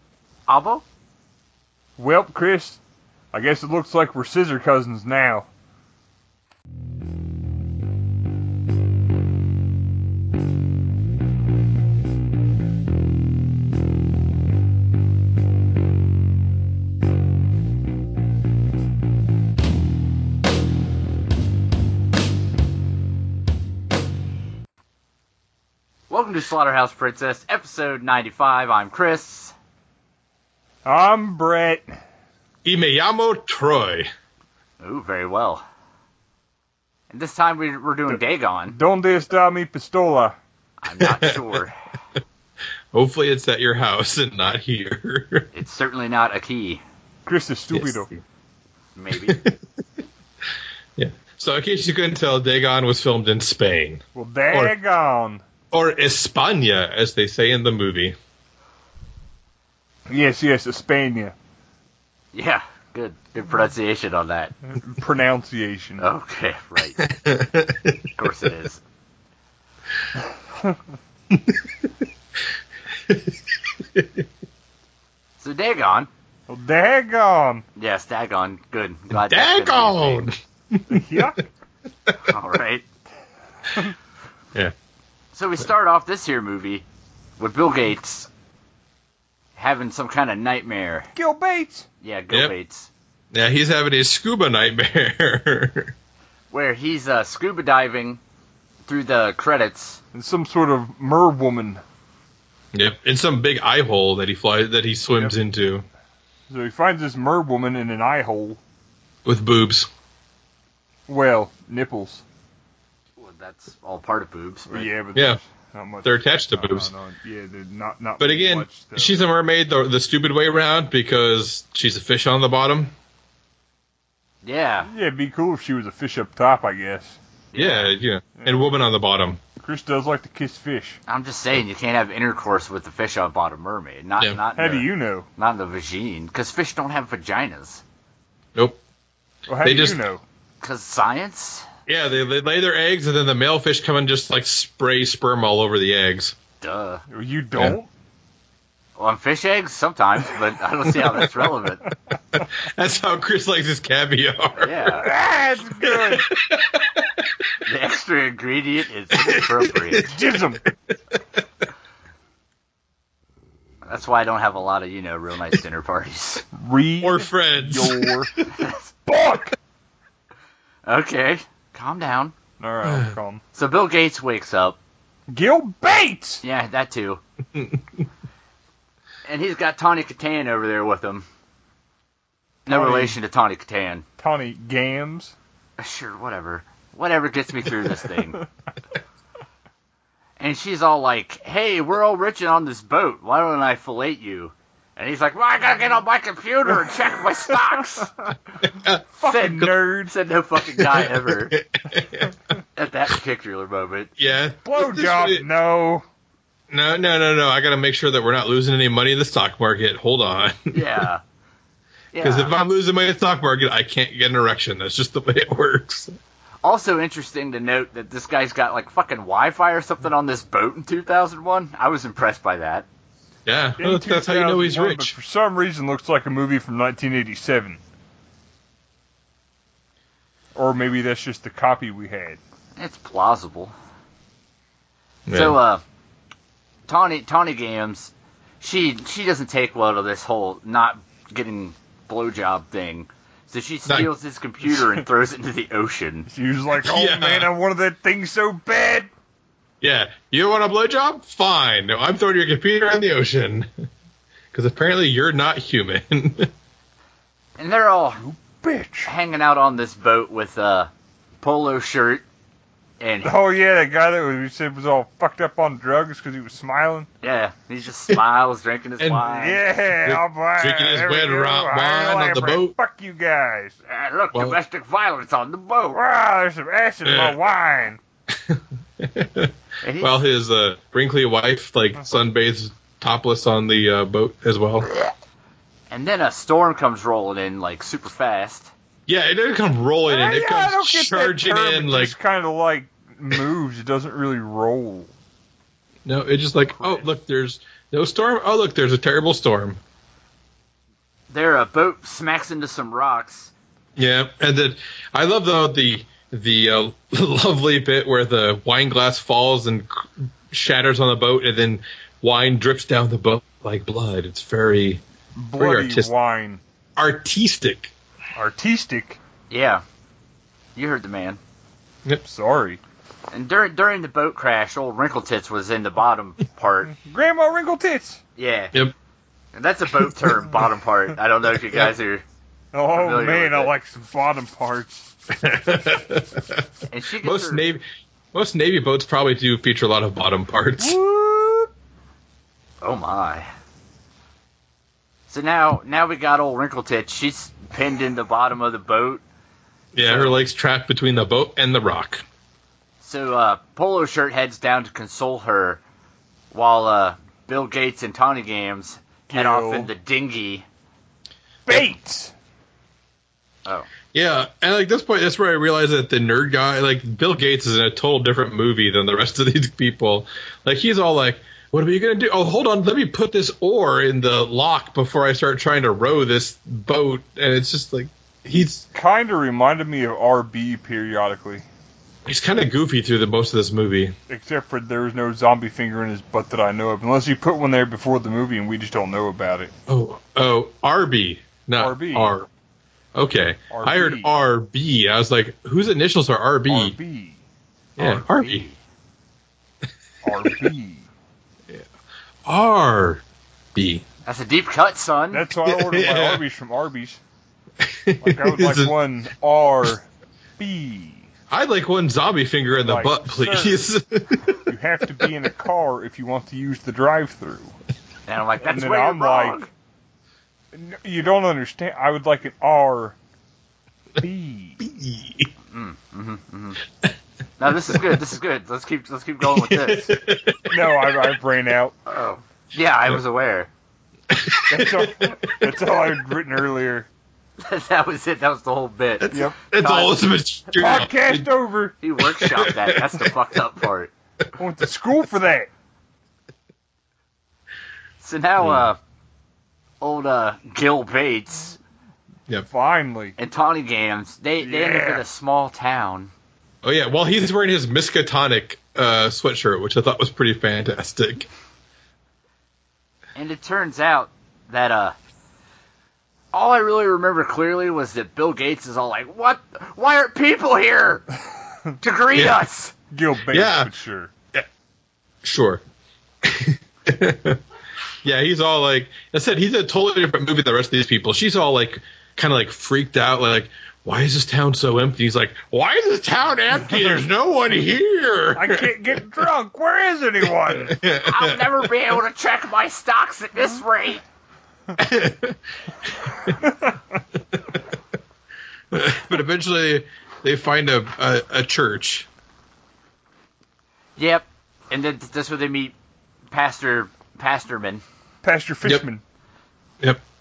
Abo? Well, Chris, I guess it looks like we're scissor cousins now. Welcome to Slaughterhouse Princess, episode 95. I'm Chris. I'm Brett. Imeyamo Troy. Ooh, very well. And this time we- we're doing Dagon. Donde está mi pistola? I'm not sure. Hopefully it's at your house and not here. It's certainly not a key, Chris is stupido. Yes. maybe. yeah. So in case you couldn't tell, Dagon was filmed in Spain. Well, daggone. Or España, as they say in the movie. Yes, yes, España. yeah, good. Good pronunciation on that. Pronunciation. Okay, right. Of course it is. so Dagon. Well, daggone. Yes, Dagon. Good. Glad that's been on Dagon! your Yuck. page. All right. Yeah. So we start off this here movie with Bill Gates having some kind of nightmare. Gil Bates. Yeah, Bill Yep. Gates. Yeah, he's having a scuba nightmare. Where he's uh, scuba diving through the credits. And some sort of merwoman. yep. In some big eye hole that he flies that he swims into So he finds this merwoman in an eye hole. with boobs. Well, nipples. Well, that's all part of boobs, right? Yeah, but Yeah. not much. They're attached to no, no, boobs. no. Yeah, they're not, not But again, much, though. she's a mermaid the, the stupid way around because she's a fish on the bottom. Yeah. Yeah, it'd be cool if she was a fish up top, I guess. Yeah, yeah. And woman on the bottom. Chris does like to kiss fish. I'm just saying you can't have intercourse with the fish on bottom mermaid. Not Yeah. not How in do the, you know? not in the vagine, because fish don't have vaginas. Nope. Well, how They do just- you know? Because science, Yeah, they, they lay their eggs, and then the male fish come and just like spray sperm all over the eggs. duh. Well, You don't? Well, on fish eggs sometimes, but I don't see how that's relevant. That's how Chris likes his caviar. Yeah, That's Ah, good. the extra ingredient is inappropriate. Jism. That's why I don't have a lot of you know real nice dinner parties. Read Or friends. your book. Okay, calm down. All right, I'll calm. So Bill Gates wakes up. Gil Bates. Yeah, that too. and he's got Tawny Katan over there with him. No Tawny. relation to Tawny Katan. Tawny Gams. sure, whatever. Whatever gets me through this thing. and she's all like, hey, we're all rich and on this boat. Why don't I fillet you? And he's like, well, I gotta get on my computer and check my stocks. Fucking Said- nerds. Said no fucking guy ever at that particular moment. yeah. Blowjob. No. No, no, no, no. I got to make sure that we're not losing any money in the stock market. Hold on. Yeah. Yeah. Because if I'm losing money in the stock market, I can't get an erection. That's just the way it works. also interesting to note that this guy's got like fucking Wi-Fi or something on this boat in 2001. I was impressed by that. Yeah. In That's, that's how you know he's 2001, But rich. for some reason, looks like a movie from 1987. Or maybe that's just the copy we had. It's plausible. Yeah. So, uh, Tawny Tawny Games, she she doesn't take well to this whole not getting blowjob thing. So she No. steals his computer and throws it into the ocean. She was like, "Oh Yeah. man, I wanted that thing so bad." Yeah. You want a blowjob? Fine. No, I'm throwing your computer in the ocean. Because apparently you're not human. And they're all Bitch. hanging out on this boat with a polo shirt and Oh yeah, that guy that we said was all fucked up on drugs because he was smiling. yeah, he just smiles, drinking his And- wine. Yeah, I'll buy drinking his there we red go. ro- I wine on the elaborate. boat. Fuck you guys. Ah, look, Well- domestic violence on the boat. Wow, there's some acid in my Yeah. wine. And he's- While his uh, wrinkly wife like Uh-huh. sunbathes topless on the uh, boat as well. And then a storm comes rolling in like super fast. Yeah, it doesn't come rolling in. I, It Uh, I comes don't get that charging term. in It like just kind of like moves. It doesn't really roll. No, it's just like, oh, look, there's no storm. Oh, look, there's a terrible storm. Their uh, boat smacks into some rocks. Yeah, and then I love though the the uh, lovely bit where the wine glass falls and c- shatters on the boat, and then wine drips down the boat like blood. It's very Bloody artistic. wine. artistic. Artistic. Yeah, you heard the man. Sorry. And during during the boat crash, old Wrinkle Tits was in the bottom part. Grandma wrinkle tits. Yeah. Yep. And that's a boat term, bottom part. I don't know if you guys are. Oh Familiar with man, I it. like some bottom parts. And she gets most her- navy most navy boats probably do feature a lot of bottom parts. Whoop. Oh my. So now now we got old Wrinkle Tits. She's pinned in the bottom of the boat. Yeah, her legs trapped between the boat and the rock. So uh, Polo Shirt heads down to console her, while uh, Bill Gates and Tawny Games head Yo. off in the dinghy. Bates. Yeah, and like this point, that's where I realized that the nerd guy, like Bill Gates, is in a total different movie than the rest of these people. Like he's all like, "What are you gonna do? Oh, hold on, let me put this oar in the lock before I start trying to row this boat." And it's just like he's Kind of reminded me of RB periodically, he's kind of goofy through the most of this movie. except for there was no zombie finger in his butt that I know of, unless you put one there before the movie and we just don't know about it. Oh, oh, RB, not RB. R. Okay, I heard RB. RB. I was like, whose initials are RB? RB. Yeah, RB. RB. RB. That's a deep cut, son. That's why I ordered my Yeah. Arby's from Arby's. Like I would like one R B. I'd like one zombie finger in the Like, butt, please. You have to be in a car if you want to use the drive-through. and I'm like, And that's then where you're I'm like- wrong. No, you don't understand. I would like an R B. hmm hmm no, this is good. This is good. Let's keep let's keep going with this. No, I, I brain out. Oh, yeah, I was aware. That's all, that's all I had written earlier. that was it. That was the whole bit. Yep. It's all God. it's material. Podcast over. He workshopped that. That's the fucked up part. I went to school for that. So now, uh, old uh, Gil Bates Finally. and Tawny Gams, they, they end up Yeah. in a small town. Oh yeah, well he's wearing his Miskatonic uh, sweatshirt, which I thought was pretty fantastic. And it turns out that, uh, all I really remember clearly was that Bill Gates is all like, what? Why aren't people here to greet Yeah. us? Gil Bates, Yeah. but sure. Sure. yeah, he's all like I said, he's a totally different movie than the rest of these people. She's all like kind of like freaked out, like, why is this town so empty? He's like, Why is this town empty? There's no one here. I can't get drunk. Where is anyone? I'll never be able to check my stocks at this rate. but eventually they find a, a, a church. Yep. And then that's where they meet Pastor Pastorman. Pastor Fishman. Yep.